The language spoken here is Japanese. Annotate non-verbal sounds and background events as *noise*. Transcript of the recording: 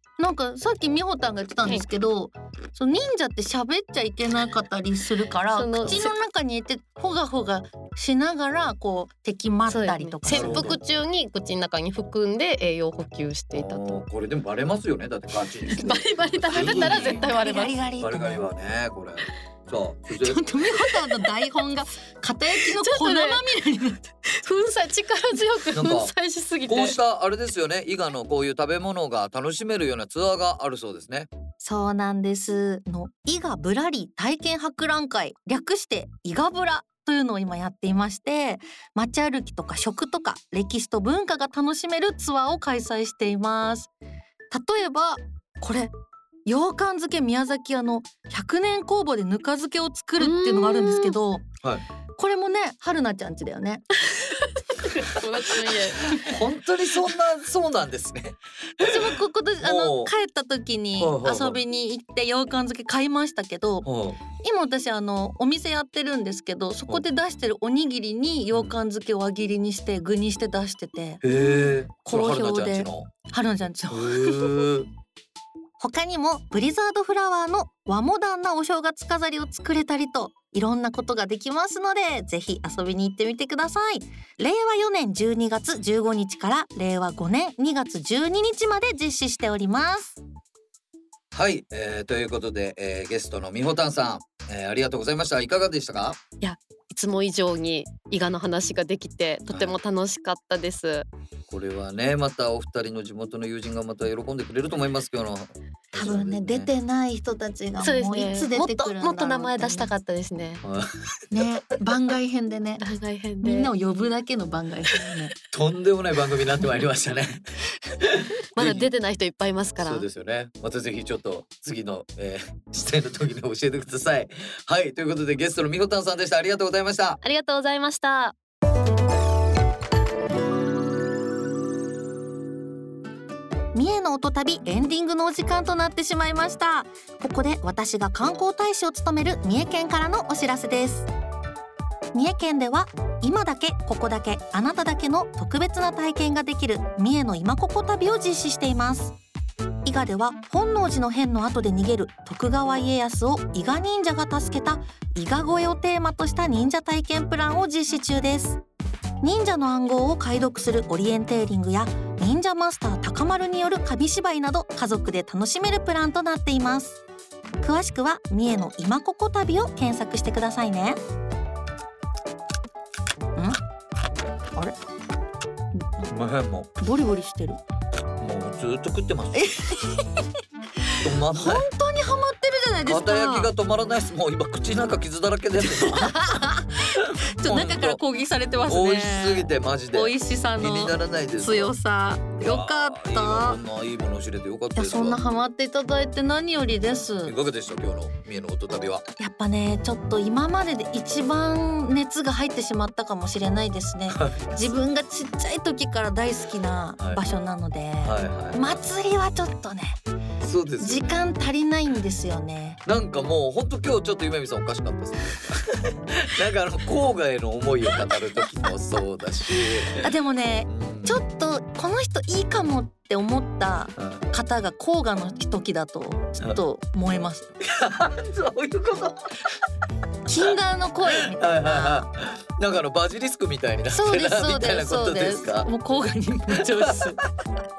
なんかさっきみほたんが言ってたんですけどその忍者って喋っちゃいけなかったりするからその口の中に入れてほがほがしながらこう敵まっそうたりですねとかそうです潜伏中に口の中に含んで栄養補給していたと。ーこれでもバレますよねだってガチバリバリ食べてたら絶対割れます。ガリガバリレガガリリとはねこれさあそ *laughs* し *laughs* てちょっとみほたんの台本が片焼きの粉まみれになって *laughs* 粉砕力強く粉砕しすぎてこうしたあれですよね伊賀のこういう食べ物が楽しめるようなツアーがあるそうですねそうなんです。の伊賀ぶらり体験博覧会略して伊賀ぶらというのを今やっていまして街歩きとか食とか歴史と文化が楽しめるツアーを開催しています。例えばこれ羊羹漬け宮崎屋の100年工房でぬか漬けを作るっていうのがあるんですけど、はいこれもね春菜ちゃん家だよね。友達の本当にそんなそうなんですね私もここであ *laughs* おのう帰った時にはいはいはい遊びに行って羊羹漬け買いましたけど、うん今私あのお店やってるんですけどそこで出してるおにぎりに羊羹漬けを輪切りにして具にして出しててへえ好評でちゃんちの春菜ちゃんちのへえ他にもブリザードフラワーの和モダンなお正月飾りを作れたりといろんなことができますのでぜひ遊びに行ってみてください令和4年12月15日から令和5年2月12日まで実施しておりますはい、えー、ということで、えー、ゲストのみほたんさん、えー、ありがとうございましたいかがでしたか *laughs* いつも以上に伊賀の話ができてとても楽しかったです。これはねまたお二人の地元の友人がまた喜んでくれると思います今日の多分ね出てない人たちがもういつ出もってくとるんだろうってねもっと名前出したかったですね。ね番外編でね大変で。みんなを呼ぶだけの番外編ねとんでもない番組になってまいりましたねまだ出てない人いっぱいいますから。そうですよねまたぜひちょっと次の、えー、出演の時に教えてくださいはいということでゲストのみほたんさんでしたありがとうございましたありがとうございました。 「三重の音旅エンディングのお時間となってしまいましたここで私が観光大使を務める三重県からのお知らせです三重県では今だけここだけあなただけの特別な体験ができる三重の今ここ旅を実施しています伊賀では本能寺の変の後で逃げる徳川家康を伊賀忍者が助けた伊賀越えをテーマとした忍者体験プランを実施中です忍者の暗号を解読するオリエンテーリングや忍者マスター高丸による紙芝居など家族で楽しめるプランとなっています詳しくは三重の今ここ旅を検索してくださいねんあれまへんもボリボリしてるうもうずっと食ってます止まんない本当にハマってるじゃないですか肩焼きが止まらないですもう今口なんか傷だらけですよちょっと中から攻撃されてますね美味しすぎてマジで美味しさ気にのならないです強さよかったいやーいいわこんないいものを知れてよかっいたやですそんなハマっていただいて何よりですいかがでした今日の三重の音旅はやっぱねちょっと今までで一番熱が入ってしまったかもしれないですね自分がちっちゃい時から大好きな場所なので、はいはい、祭りはちょっとねそうです時よね間足りないんですよねなんかもう本当今日ちょっと夢見さんおかしかった *laughs* ですねなんかあの郊外への思いを語る時もそうだしあでもねう *laughs* んちょっとこの人いいかもって思ったうん方が甲賀の時だとちょっと燃えますそういうこと禁断の恋みは *laughs* たいはいいなはい。なんかあのバジリスクみたいになってそうですなそみうたでいなすこそとうでですすか。もう甲賀に夢中です *laughs*